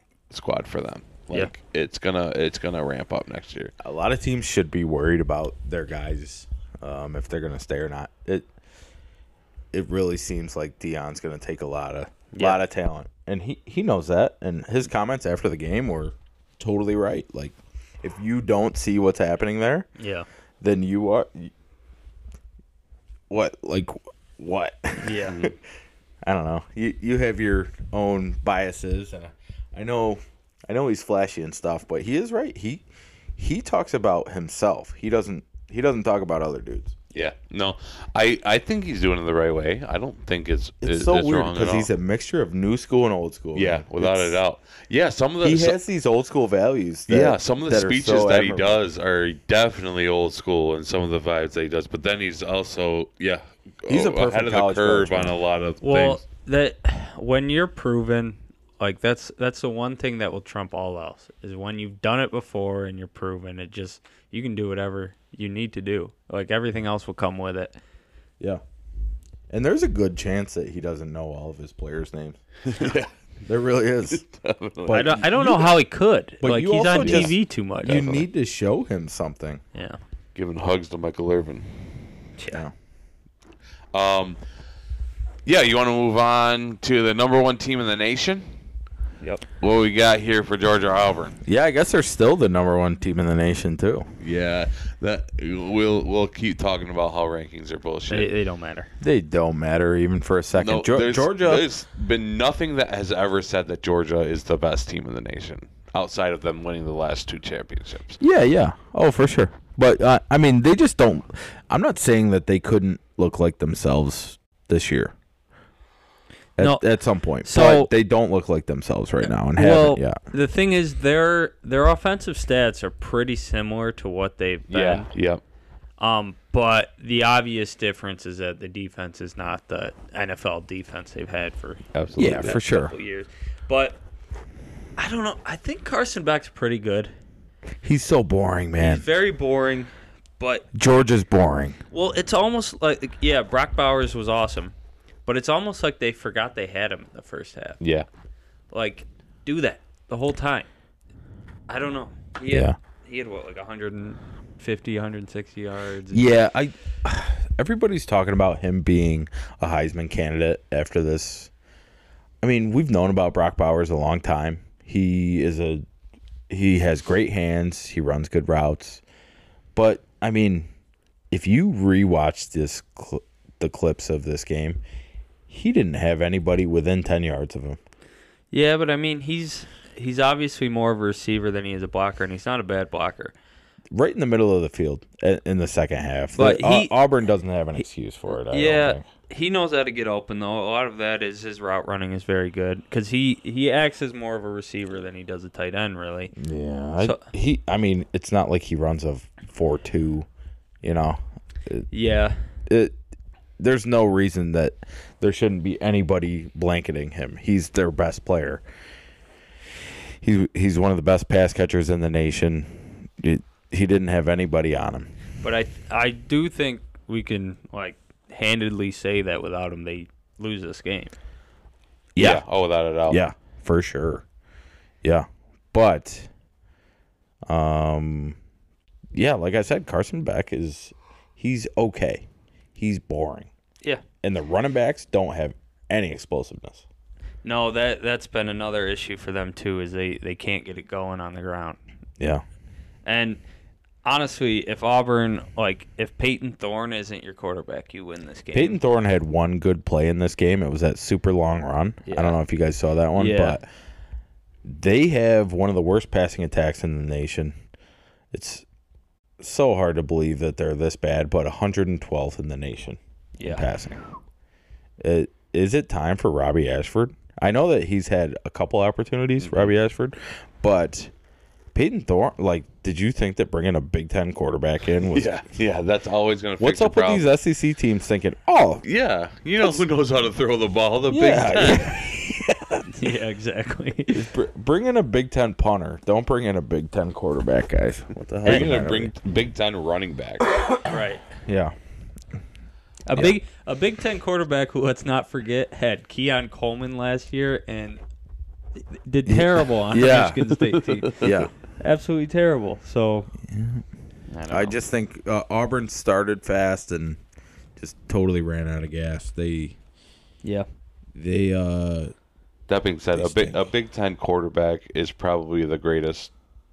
squad for them. Yeah. Like it's gonna it's gonna ramp up next year. a lot of teams should be worried about their guys um, if they're going to stay or not. It it really seems like Dion's going to take a lot of Yeah. lot of talent, and he he knows that. And his comments after the game were totally right. Like if you don't see what's happening there, yeah. then you are what like what Mm, Yeah. I don't know. You you have your own biases, and I know I know he's flashy and stuff, but he is right. He he talks about himself. He doesn't he doesn't talk about other dudes. Yeah. No, I I think he's doing it the right way. I don't think it's It's it- so it's weird wrong at because he's all. a mixture of new school and old school. yeah, man. without a It's- doubt. Yeah, some of the He so- has these old school values. That, yeah, some of the that are speeches so that he admirable. does are definitely old school, and some of the vibes that he does. But then he's also yeah, He's a oh, ahead perfect of the college curve coach, on man. a lot of Well, things. that when you're proven, like that's that's the one thing that will trump all else is when you've done it before and you're proven. It just you can do whatever you need to do. Like everything else will come with it. Yeah, and there's a good chance that he doesn't know all of his players' names. Yeah, There really is. definitely. But I don't, I don't know how he could. but Like you he's on also just- TV too much. you need to show him something. yeah. Giving hugs to Michael Irvin. Yeah. Um, yeah, you want to move on to the number one team in the nation? Yep. What we got here for Georgia Auburn? Yeah, I guess they're still the number one team in the nation too. Yeah, that we'll we'll keep talking about how rankings are bullshit. They, they don't matter. They don't matter even for a second. No, Geor- there's- Georgia, There's been nothing that has ever said that Georgia is the best team in the nation outside of them winning the last two championships. yeah, yeah, oh for sure. But uh, I mean, they just don't. I'm not saying that they couldn't look like themselves this year. At, No. at some point, So- but they don't look like themselves right now, and Well, haven't yet. the thing is, their their offensive stats are pretty similar to what they've been. yeah. Um, but the obvious difference is that the defense is not the NFL defense they've had for Absolutely. Yeah, for sure. couple years. But I don't know. I think Carson Beck's pretty good. He's so boring, man. He's very boring, but Georgia's boring. well, it's almost like yeah, Brock Bowers was awesome, but it's almost like they forgot they had him in the first half. Yeah. Like, do that the whole time. I don't know. He Yeah. had, He had what like 150, 160 yards. Yeah, I. Everybody's talking about him being a Heisman candidate after this. I mean, we've known about Brock Bowers a long time. He is a he has great hands. He runs good routes, but I mean, if you rewatch this cl- the clips of this game, he didn't have anybody within ten yards of him. Yeah, but I mean, he's he's obviously more of a receiver than he is a blocker, and he's not a bad blocker. Right in the middle of the field i- in the second half. But Au- he- Auburn doesn't have an excuse for it. I Don't yeah, think. he knows how to get open though. A lot of that is his route running is very good because he he acts as more of a receiver than he does a tight end, really. Mm. Yeah, I, So- he. I mean, it's not like he runs a four-two. You know, Yeah, it. There's no reason that there shouldn't be anybody blanketing him. He's their best player. He's he's one of the best pass catchers in the nation. It, he didn't have anybody on him. but I I do think we can like handedly say that without him they lose this game. Yeah. Oh, without a doubt. Yeah, for sure. Yeah, but, um, yeah, like I said, Carson Beck is he's okay. He's boring. Yeah. and the running backs don't have any explosiveness. No, that that's been another issue for them too is they they can't get it going on the ground. Yeah. And honestly, if Auburn, like, if Peyton Thorne isn't your quarterback, you win this game. Peyton Thorne had one good play in this game. It was that super long run. I Yeah. don't know if you guys saw that one, Yeah. but they have one of the worst passing attacks in the nation. It's so hard to believe that they're this bad, but 112th in the nation in yeah. passing. It, is it time for Robbie Ashford? I know that he's had a couple opportunities, Mm-hmm. Robbie Ashford, but Peyton Thorne, like, did you think that bringing a Big Ten quarterback in was. Yeah, yeah, that's always going to. What's up with these SEC teams thinking, oh, Yeah, you know who knows how to throw the ball. The yeah, Big Ten. Yeah, exactly. Br- bring in a Big Ten punter. Don't bring in a Big Ten quarterback, guys. What the hell? Are is you going the to matter bring with Big Ten running back? right. you? Yeah. A big a Big Ten quarterback who let's not forget had Keon Coleman last year and did terrible on Yeah. the Michigan State team. Yeah. Absolutely terrible. So don't I know. just think uh, Auburn started fast and just totally ran out of gas. They yeah. they uh That being said, a They big stink. a Big Ten quarterback is probably the greatest